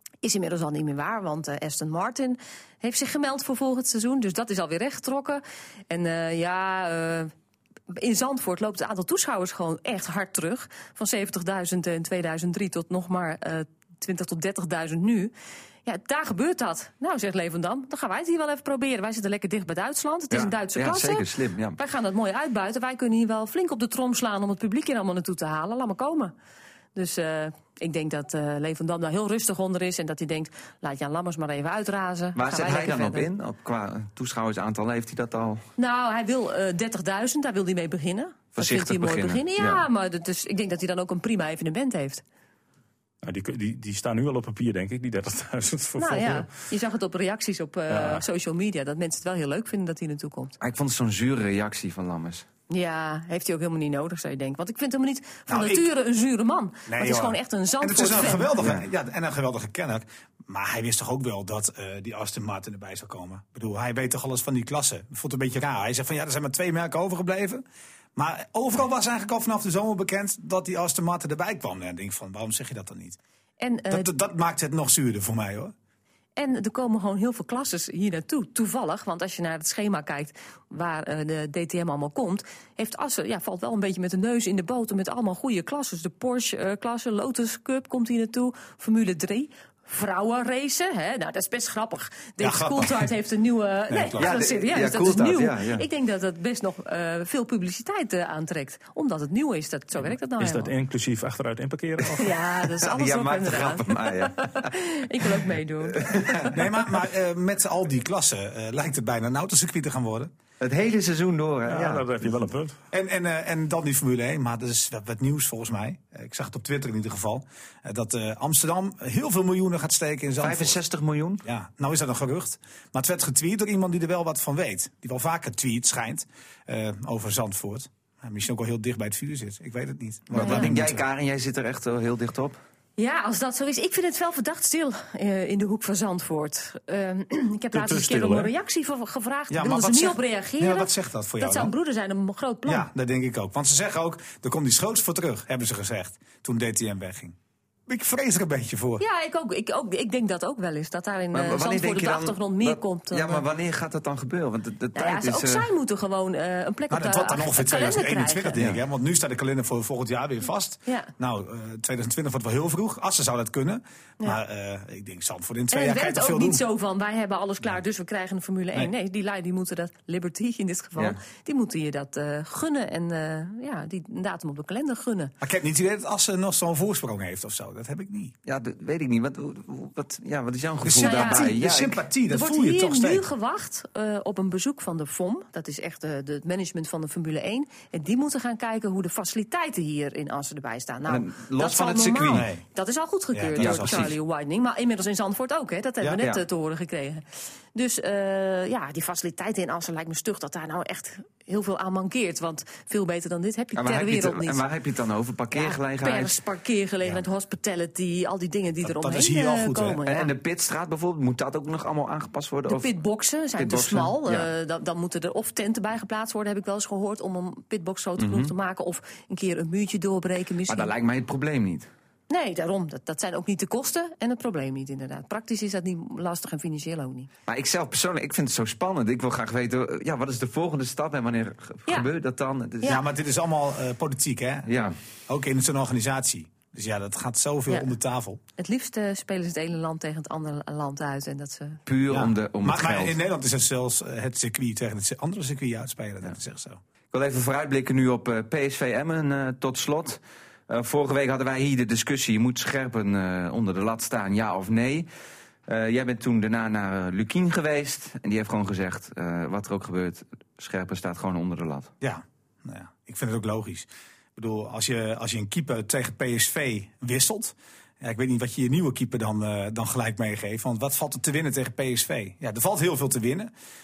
Is inmiddels al niet meer waar, want eh, Aston Martin heeft zich gemeld voor volgend seizoen. Dus dat is alweer rechtgetrokken. En eh, ja, eh, in Zandvoort loopt het aantal toeschouwers gewoon echt hard terug. Van 70.000 in 2003 tot nog maar eh 20.000 tot 30.000 nu. Ja, daar gebeurt dat. Nou, zegt Levendam, dan gaan wij het hier wel even proberen. Wij zitten lekker dicht bij Duitsland. Het is Ja, een Duitse ja, klasse. zeker, slim, ja. Wij gaan dat mooi uitbuiten. Wij kunnen hier wel flink op de trom slaan om het publiek hier allemaal naartoe te halen. Laat maar komen. Dus eh, ik denk dat eh Leendam daar heel rustig onder is. En dat hij denkt, laat Jan Lammers maar even uitrazen. Waar Gaan zit wij hij dan lekker op verder. in? Op, qua toeschouwersaantal heeft hij dat al. Nou, hij wil eh 30.000, daar wil hij mee beginnen. Dat vindt Voorzichtig hij mooi beginnen, Ja, ja. maar dat is, ik denk dat hij dan ook een prima evenement heeft. Nou, die, kun- die, die staan nu al op papier, denk ik, die 30.000 voor Nou volgende ja, je zag het op reacties op eh, Ja. social media. Dat mensen het wel heel leuk vinden dat hij naartoe komt. Maar ik vond het zo'n zure reactie van Lammers. Ja, heeft hij ook helemaal niet nodig, zou je denken. Want ik vind hem niet van Nou, ik- nature een zure man. maar het is joh. gewoon echt een En het is zandvoort een fan. geweldige, ja. en een geweldige kenner. Maar hij wist toch ook wel dat eh, die Aston Martin erbij zou komen. Ik bedoel, hij weet toch alles van die klasse. Ik Vond het een beetje raar. Hij zegt van ja, er zijn maar twee merken overgebleven. Maar overal was eigenlijk al vanaf de zomer bekend dat die Aston Martin erbij kwam. En ik denk van, waarom zeg je dat dan niet? En, eh, Dat, dat, dat maakt het nog zuurder voor mij hoor. en er komen gewoon heel veel klasses hier naartoe. Toevallig, want als je naar het schema kijkt waar eh, de DTM allemaal komt... heeft Assen, ja, valt wel een beetje met de neus in de boter met allemaal goede klasses. De Porsche-klasse, Lotus Cup komt hier naartoe, Formule 3... Vrouwenracen, hè? Nou, dat is best grappig. Dave grappig. Coulthard heeft een nieuwe. Nee, klopt. dat Ja, de- is serieus, ja, dat is Coulthard, nieuw. ja, ja. Ik denk dat dat best nog eh, veel publiciteit eh, aantrekt. Omdat het nieuw is. Dat, zo werkt dat nou Is dat helemaal. inclusief achteruit en parkeren? Of? Ja, dat is alles ja, op maakt en een eraan. grap van mij. Ja. Ik wil ook meedoen. Nee, maar, maar eh, met al die klassen eh, lijkt het bijna een autocircuit te gaan worden. Het hele seizoen door. Hè? Ja, Ja. daar heb je wel een punt. En, en, eh, en dan die Formule 1, maar dat is wat, wat nieuws volgens mij. Eh, Ik zag het op Twitter in ieder geval. eh, dat eh, Amsterdam heel veel miljoenen gaat steken in Zandvoort. 65 miljoen. Ja, nou is dat een gerucht. Maar het werd getweet door iemand die er wel wat van weet. Die wel vaker tweet, schijnt, eh, over Zandvoort. Nou, misschien ook wel heel dicht bij het vuur zit. Ik weet het niet. Maar Wat, wat denk jij, moeten- Karen? Jij zit er echt wel heel dicht op. Ja, als dat zo is. Ik vind het wel verdacht stil eh, in de hoek van Zandvoort. Ehm, ik heb laatst te eens een keer stil, om een hè? reactie voor gevraagd. Ja, Ja, maar Wilden ze wat niet zegt- op reageren? Ja, wat zegt dat voor jou Dat zou een dan? broeder zijn, een groot plan. Ja, dat denk ik ook. Want ze zeggen ook, er komt iets groots voor terug, hebben ze gezegd. Toen DTM wegging. Ik vrees er een beetje voor. Ja, ik, ook, ik, ook, ik denk dat ook wel eens. Dat daar in Maar eh, wanneer Zandvoort op de achtergrond meer wa- komt. dan, Ja, maar eh, wanneer gaat dat dan gebeuren? Want de, de nou ja, tijd ze- is... ook eh, zij moeten gewoon eh, een plek Maar op de dat wordt dan ach- ongeveer kalender krijgen. 2021, denk ik. Hè? Want nu staat de kalender voor volgend jaar weer vast. Ja. Nou, eh, 2020 wordt wel heel vroeg. Assen zou dat kunnen. Maar eh, ik denk, Zandvoort in twee En jaar het kan werkt je toch ook veel niet doen. zo van, wij hebben alles klaar, dus we krijgen een Formule 1. Nee, die lui die moeten dat, Liberty in dit geval, Ja. die moeten je dat eh, gunnen. En eh, ja, die datum op de kalender gunnen. Maar ik heb niet het idee dat Assen nog zo'n voorsprong heeft of zo. Dat heb ik niet. Ja, dat weet ik niet. Wat, hoe- wat, ja, wat is jouw De Dus, gevoel eh, sympathie, daarbij? de Ja, ik- sympathie dat er voel wordt je hier toch nu steeds. gewacht eh, op een bezoek van de FOM. Dat is echt eh, de, het management van de Formule 1. En die moeten gaan kijken hoe de faciliteiten hier in Assen erbij staan. Nou, En los dat van valt het normaal. circuit. Nee. Dat is al Ja, goedgekeurd dat is door al Charlie Whiting. Maar inmiddels in Zandvoort ook, hè? dat hebben Ja, we net ja. eh, te horen gekregen. Dus eh, ja, die faciliteiten in Assen lijkt me stug dat daar nou echt heel veel aan mankeert. Want veel beter dan dit heb je Ja, ter waar heb je het- wereld niet. En waar heb je het dan over? Ja, Parkeergelegenheid? pers, parkeergelegenheid, hospitality, al die dingen die Dat- er dat omheen is hier al eh, goed, hè? komen. En- ja. En de pitstraat bijvoorbeeld, moet dat ook nog allemaal aangepast worden? De Of- pitboxen zijn te Pitboxen, smal. ja. Eh, dan, dan moeten er of tenten bij geplaatst worden, heb ik wel eens gehoord, om een pitbox zo te genoeg te maken. Of een keer een muurtje doorbreken Mhm. Maar misschien. dat lijkt mij het probleem niet. Nee, daarom. Dat, dat zijn ook niet de kosten en het probleem niet inderdaad. Praktisch is dat niet lastig en financieel ook niet. Maar ik zelf persoonlijk, ik vind het zo spannend. Ik wil graag weten, eh, ja, wat is de volgende stap en wanneer ge- Ja. gebeurt dat dan? Het is- Ja, maar dit is allemaal eh, politiek, hè? ja. Ook in zo'n organisatie. Dus ja, dat gaat zoveel Ja. onder tafel. Het liefst eh, spelen ze het ene land tegen het andere land uit. En dat ze... puur Ja. om, de, om maar, het maar geld. in Nederland is het zelfs eh, het circuit tegen het andere circuit uitspelen. Dat is echt zo. Ik wil even vooruitblikken nu op eh, PSV Emmen eh, tot slot. Eh, vorige week hadden wij hier de discussie, je moet scherpen eh, onder de lat staan, ja of nee. Eh, jij bent toen daarna naar eh, Lukien geweest en die heeft gewoon gezegd, eh, wat er ook gebeurt, scherpen staat gewoon onder de lat. Ja, nou ja, ik vind het ook logisch. Ik bedoel, als je, als je een keeper tegen PSV wisselt. Ja, ik weet niet wat je je nieuwe keeper dan, eh, dan gelijk meegeeft. Want wat valt er te winnen tegen PSV? Ja, er valt heel veel te winnen.